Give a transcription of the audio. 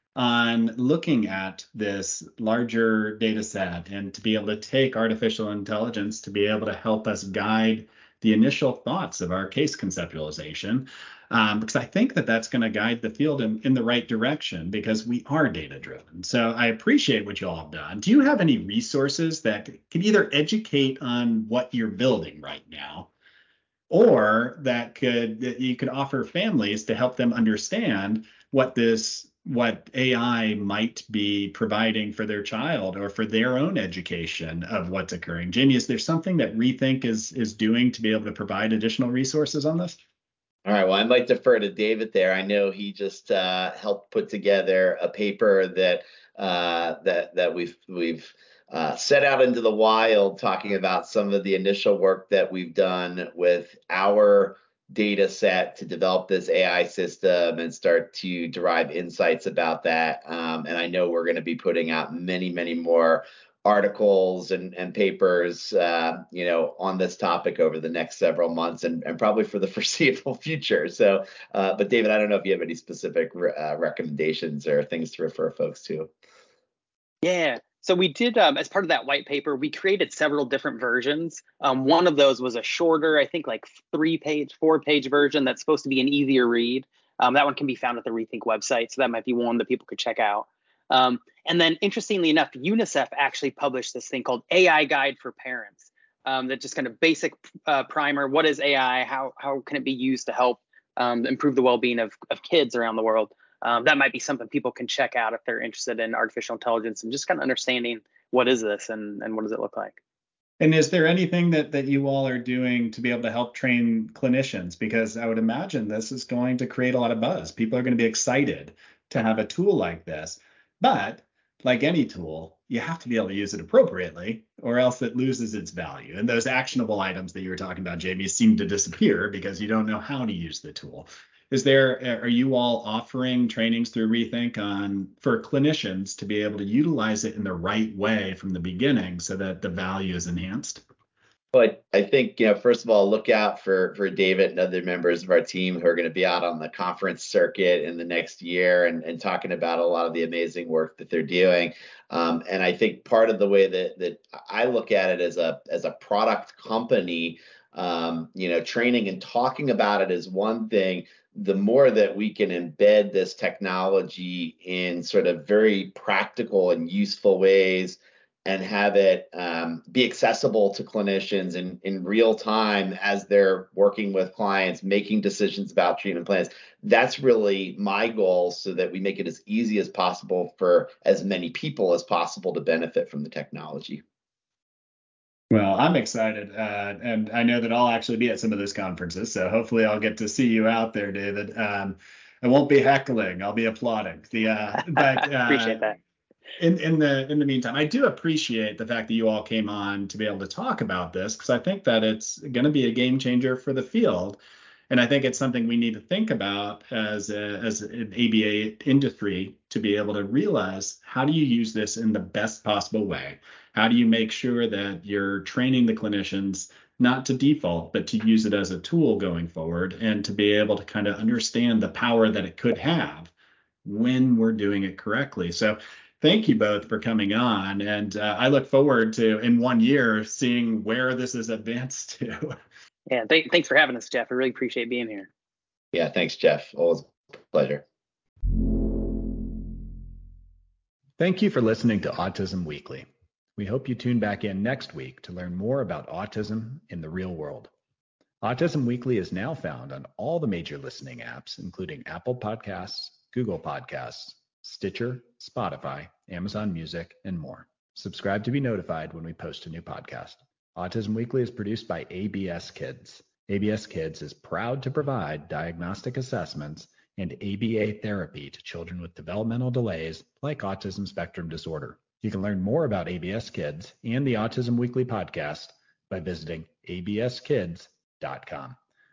on looking at this larger data set and to be able to take artificial intelligence to be able to help us guide the initial thoughts of our case conceptualization um, because I think that that's going to guide the field in, in the right direction because we are data driven. So I appreciate what you all have done. Do you have any resources that can either educate on what you're building right now? Or that could that you could offer families to help them understand what this what AI might be providing for their child or for their own education of what's occurring. Jamie, is there something that Rethink is is doing to be able to provide additional resources on this? All right. Well, I might defer to David there. I know he just uh, helped put together a paper that uh, that that we've we've uh, set out into the wild, talking about some of the initial work that we've done with our data set to develop this AI system and start to derive insights about that. Um, and I know we're going to be putting out many, many more articles and, and papers, uh, you know, on this topic over the next several months and, and probably for the foreseeable future. So, uh, but David, I don't know if you have any specific uh, recommendations or things to refer folks to. Yeah. So we did, um, as part of that white paper, we created several different versions. Um, one of those was a shorter, I think like three page, four page version that's supposed to be an easier read. Um, that one can be found at the Rethink website. So that might be one that people could check out. Um, and then, interestingly enough, UNICEF actually published this thing called AI Guide for Parents. Um, that just kind of basic uh, primer. What is AI? How how can it be used to help um, improve the well-being of, of kids around the world. Um, that might be something people can check out if they're interested in artificial intelligence and just kind of understanding what is this and, and what does it look like. And is there anything that, that you all are doing to be able to help train clinicians? Because I would imagine this is going to create a lot of buzz. People are going to be excited to have a tool like this. But like any tool, you have to be able to use it appropriately or else it loses its value. And those actionable items that you were talking about, Jamie, seem to disappear because you don't know how to use the tool. Is there are you all offering trainings through Rethink on for clinicians to be able to utilize it in the right way from the beginning so that the value is enhanced? But I think, you know, first of all, look out for for David and other members of our team who are going to be out on the conference circuit in the next year and, and talking about a lot of the amazing work that they're doing. Um, and I think part of the way that that I look at it as a as a product company, um, you know, training and talking about it is one thing. The more that we can embed this technology in sort of very practical and useful ways and have it um, be accessible to clinicians in, in real time as they're working with clients, making decisions about treatment plans. That's really my goal so that we make it as easy as possible for as many people as possible to benefit from the technology. Well, I'm excited, uh, and I know that I'll actually be at some of those conferences, so hopefully I'll get to see you out there, David. Um, I won't be heckling; I'll be applauding. The uh, but uh, appreciate that in in the in the meantime, I do appreciate the fact that you all came on to be able to talk about this because I think that it's going to be a game changer for the field, and I think it's something we need to think about as a, as an ABA industry to be able to realize how do you use this in the best possible way? How do you make sure that you're training the clinicians not to default, but to use it as a tool going forward and to be able to kind of understand the power that it could have when we're doing it correctly. So thank you both for coming on. And uh, I look forward to in one year seeing where this is advanced to. Yeah, th- thanks for having us, Jeff. I really appreciate being here. Yeah, thanks, Jeff. Always a pleasure. Thank you for listening to Autism Weekly. We hope you tune back in next week to learn more about autism in the real world. Autism Weekly is now found on all the major listening apps, including Apple Podcasts, Google Podcasts, Stitcher, Spotify, Amazon Music, and more. Subscribe to be notified when we post a new podcast. Autism Weekly is produced by ABS Kids. ABS Kids is proud to provide diagnostic assessments and ABA therapy to children with developmental delays like autism spectrum disorder. You can learn more about ABS Kids and the Autism Weekly podcast by visiting abskids.com.